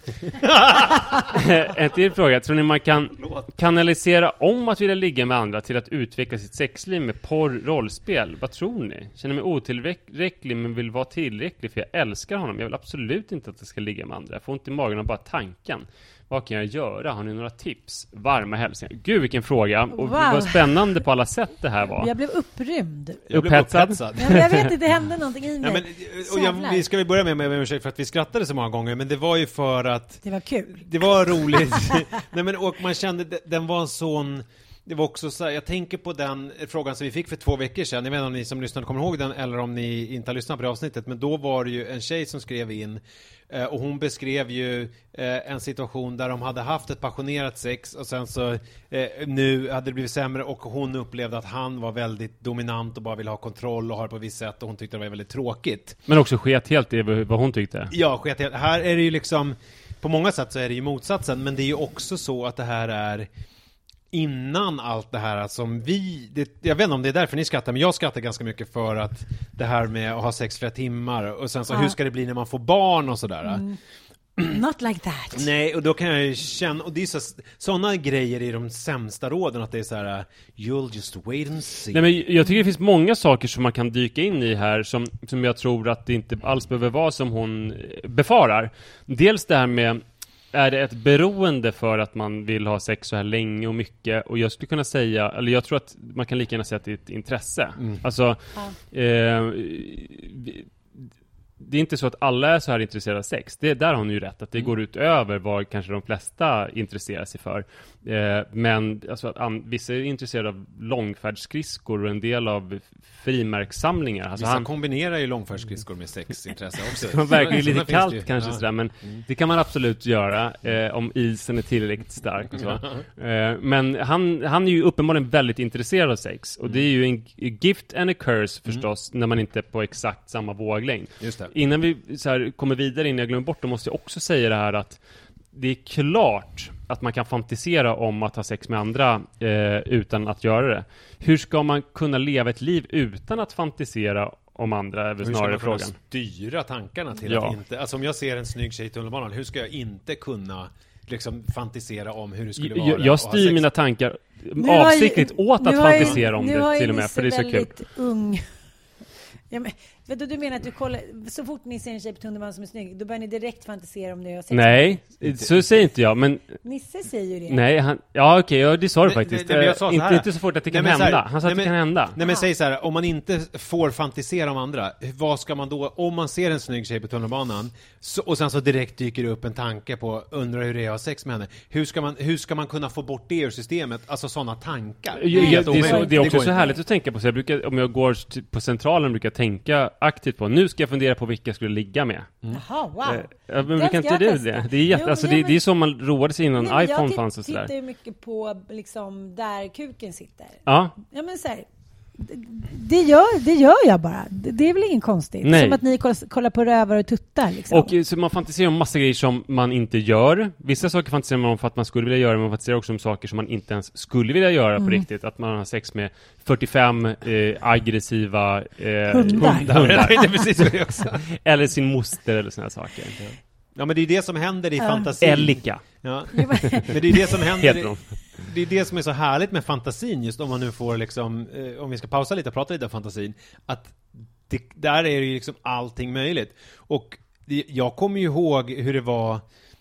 en till fråga, tror ni man kan kanalisera om att vilja ligga med andra till att utveckla sitt sexliv med porr, rollspel? Vad tror ni? Känner mig otillräcklig men vill vara tillräcklig för jag älskar honom. Jag vill absolut inte att jag ska ligga med andra. Jag får ont i magen av bara tanken. Vad kan jag göra? Har ni några tips? Varma hälsningar. Gud vilken fråga! Och Wow. vad spännande på alla sätt det här var. Jag blev upprymd. Jag blev Upphetsad. upphetsad. Ja, men jag vet inte, det hände någonting i Ja, mig. men, och jag, vi ska väl börja med med med ursäkt för att vi skrattade så många gånger, men det var ju för att Det var kul. det var roligt. Nej men och man kände, de- den var en sån det var också så här, jag tänker på den frågan som vi fick för två veckor sedan, jag vet inte om ni som lyssnade kommer ihåg den eller om ni inte har lyssnat på det avsnittet, men då var det ju en tjej som skrev in eh, och hon beskrev ju eh, en situation där de hade haft ett passionerat sex och sen så eh, nu hade det blivit sämre och hon upplevde att han var väldigt dominant och bara ville ha kontroll och ha det på ett visst sätt och hon tyckte det var väldigt tråkigt. Men också sket helt i vad hon tyckte. Ja, sket helt. Här är det ju liksom, på många sätt så är det ju motsatsen, men det är ju också så att det här är innan allt det här som vi, det, jag vet inte om det är därför ni skrattar, men jag skrattar ganska mycket för att det här med att ha sex flera timmar och sen så Ja. hur ska det bli när man får barn och sådär. Not like that. Nej, och då kan jag ju känna, och det är så, sådana grejer i de sämsta råden, att det är så här: you'll just wait and see. Nej, men jag tycker det finns många saker som man kan dyka in i här som, som jag tror att det inte alls behöver vara som hon befarar. Dels det här med är det ett beroende för att man vill ha sex så här länge och mycket? Och jag skulle kunna säga, eller jag tror att man kan lika gärna säga att det är ett intresse. Alltså, eh, vi- det är inte så att alla är så här intresserade av sex. Det, där har hon ju rätt, att det går utöver vad kanske de flesta intresserar sig för. Eh, men alltså, att an, vissa är intresserade av långfärdsskridskor och en del av frimärkssamlingar. Alltså, Vissa han, kombinerar ju långfärdsskridskor med sexintresse också. det verkligen Sådana lite kallt det ju. kanske Ja. sådär, men det kan man absolut göra eh, om isen är tillräckligt stark och så. Eh, men han, han är ju uppenbarligen väldigt intresserad av sex, och det är ju en gift and a curse förstås, när man inte är på exakt samma våglängd. Just det. Innan vi så här, kommer vidare, innan jag glömmer bort, då måste jag också säga det här att det är klart att man kan fantisera om att ha sex med andra eh, utan att göra det. Hur ska man kunna leva ett liv utan att fantisera om andra, är väl Hur ska snarare man kunna frågan. styra tankarna till Ja. att inte... Alltså om jag ser en snygg tjej i tunnelbanan, hur ska jag inte kunna liksom fantisera om hur det skulle vara? Jag, jag styr mina tankar Nu har ju- avsiktligt åt nu att fantisera om nu det till och med, för det är så kul. väldigt ung. Ja, men, vet du, du menar att du kollar, så fort ni ser en tjej på tunnelbanan som är snygg, då börjar ni direkt fantisera om det och sex? Nej, så säger inte jag, men Nisse säger ju det. nej, han, ja okej, ja, det sa du faktiskt. nej, men jag sa Eh, så inte, inte så fort att det kan Nej, men här, hända. Han sa att nej, det men- kan hända. Nej men säg så här, om man inte får fantisera om andra, vad ska man då, om man ser en snygg tjej på tunnelbanan, så, och sen så direkt dyker det upp en tanke på, undrar hur det är att ha sex med henne, hur ska man, hur ska man kunna få bort det ur systemet? Alltså sådana tankar. Ja, det, är så, det är också går så härligt att tänka på. Så jag brukar, om jag går på centralen brukar jag tänka aktivt på, nu ska jag fundera på vilka jag skulle ligga med. Jaha, wow. Eh, Ja, men brukar inte jag du testa. det? Det är, jätte, Jo, alltså, det, men- det är så man roade sig innan Nej, iPhone jag fanns och tittar sådär. ju mycket på liksom där kuken sitter. Ja, Ja men så här, det, gör, det gör jag bara. Det, är väl inget konstigt? Nej. Som att ni kollar, kollar på rövar och tuttar liksom. och eh, så man fantiserar om massa grejer som man inte gör. Vissa saker fantiserar man om för att man skulle vilja göra, men man fantiserar också om saker som man inte ens skulle vilja göra Mm. på riktigt. Att man har sex med 45 eh, aggressiva eh, Hundar. hundar. Jag precis det också. Eller sin moster eller såna saker. Ja men det är det som händer i Ja. fantasin. Elika. Ja. Men det är det som händer. Heter. Det är det som är så härligt med fantasin, just om man nu får liksom, eh, om vi ska pausa lite och prata lite om fantasin, att det, där är det ju liksom allting möjligt. Och det, jag kommer ju ihåg hur det var,